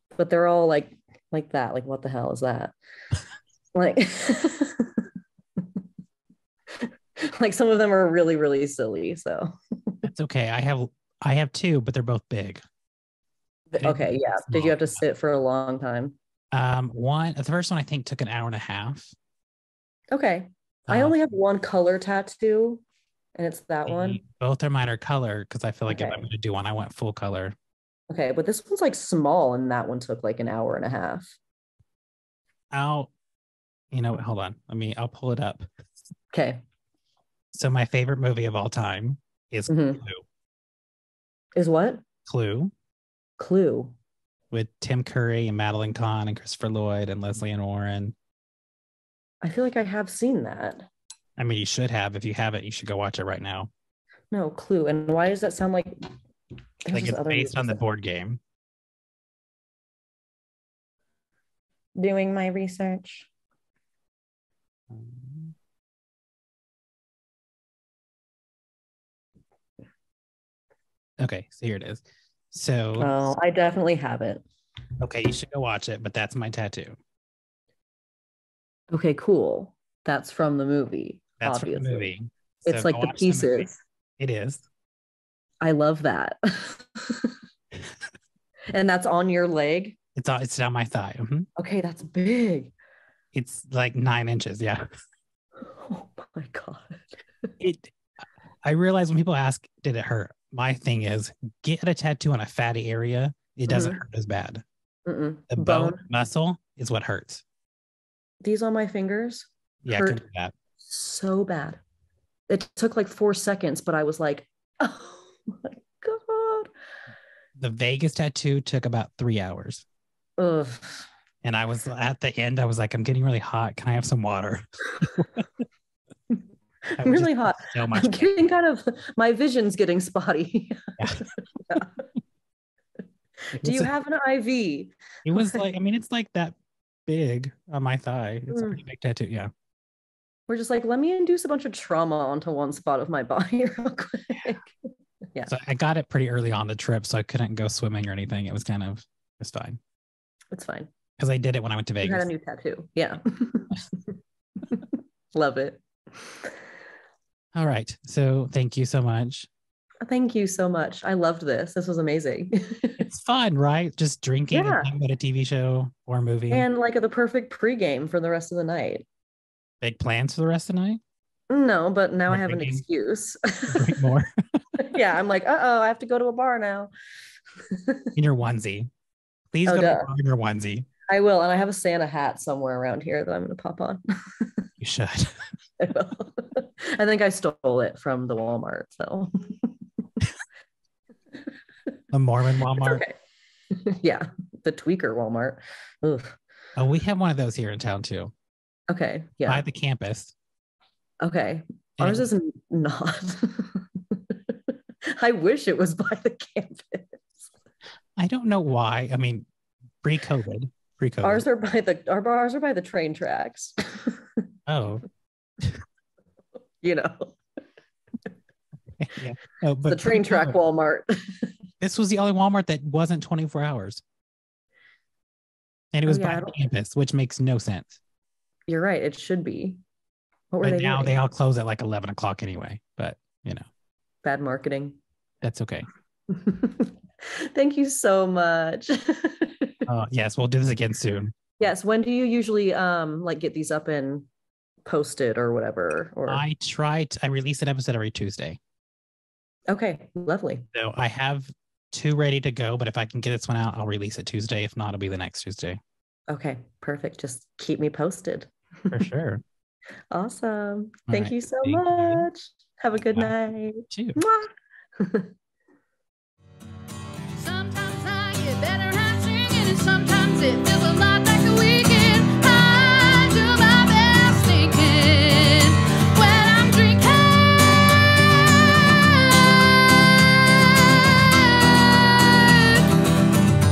but they're all like like that. Like what the hell is that? like like some of them are really really silly, so That's okay. I have I have two, but they're both big. Okay, yeah. Did you have to sit for a long time? Um, one the first one I think took an hour and a half. Okay. I Uh, only have one color tattoo and it's that one. Both are minor color because I feel like if I'm gonna do one, I want full color. Okay, but this one's like small and that one took like an hour and a half. I'll, you know, what, hold on. Let me. I'll pull it up. Okay. So my favorite movie of all time is Mhm. Clue. Is what? Clue Clue. with Tim Curry and Madeline Kahn and Christopher Lloyd and Lesley Ann Warren. I feel like I have seen that. I mean, you should have. If you haven't, you should go watch it right now. No, Clue. And why does that sound like like it's based on the board game. doing my research. Okay, so here it is. So Oh, I definitely have it. okay, you should go watch it. But that's my tattoo. Okay, cool. That's from the movie. That's obviously. from the movie. It's like the watch movie. pieces. it is. I love that. and that's on your leg. It's on. It's down my thigh. Mhm. Okay, that's big. It's like nine inches. Yeah. Oh my god. It. I realize when people ask, "Did it hurt?" My thing is, get a tattoo on a fatty area. It doesn't Mhm. hurt as bad. Mm-mm. The bone, Bone. muscle is what hurts. These on my fingers Yeah, Hurt. so bad. It took like four seconds, but I was like, oh my god. The Vegas tattoo took about three hours. Ugh. And I was at the end, I was like, I'm getting really hot. Can I have some water? I'm really hot. So much. I'm getting kind of my vision's getting spotty. It Do you a- have an IV? It was like, I mean, it's like that big on my thigh. It's a Mm. pretty big tattoo. Yeah. We're just like, let me induce a bunch of trauma onto one spot of my body real quick. Yeah. So I got it pretty early on the trip, so I couldn't go swimming or anything. It was kind of, it's fine It's fine. because I did it when I went to You Vegas. had a new tattoo. Yeah. Love it. All right. So thank you so much. Thank you so much. I loved this. This was amazing. It's fun, right? Just drinking Yeah. about a TV show or movie. and like the perfect pregame for the rest of the night. Big plans for the rest of the night? No, but now I have an excuse. Drink more yeah, I'm like, uh oh, I have to go to a bar now. in your onesie. Please Oh, go to the duh. bar in your onesie. I will, and I have a Santa hat somewhere around here that I'm going to pop on. You should. I will. I think I stole it from the Walmart, so The Mormon Walmart. okay. yeah, the tweaker Walmart. Ugh. Oh, we have one of those here in town too. Okay, Yeah. By the campus. okay. And Ours is not. I wish it was by the campus. I don't know why. I mean, pre-COVID. Pre-COVID. Ours are by the our bars are by the train tracks. Oh, you know, yeah. Oh, but the train track Walmart. This was the only Walmart that wasn't 24 hours. And it Oh, was yeah, by campus, which makes no sense. You're right. It should be. What But they now doing? they all close at like 11 o'clock anyway. But, you know, Bad marketing. that's okay. Thank you so much. Uh, yes, we'll do this again soon. yes. When do you usually um like get these up and posted or whatever? Or I try to, I release an episode every Tuesday. okay, lovely. So I have two ready to go, but if I can get this one out, I'll release it Tuesday. If not, it'll be the next Tuesday Okay, perfect. Just keep me posted. for sure. Awesome. All Thank right. you so Thank you. much. Have a good Bye. night. Too. Sometimes I get better at singing, and sometimes it feels a lot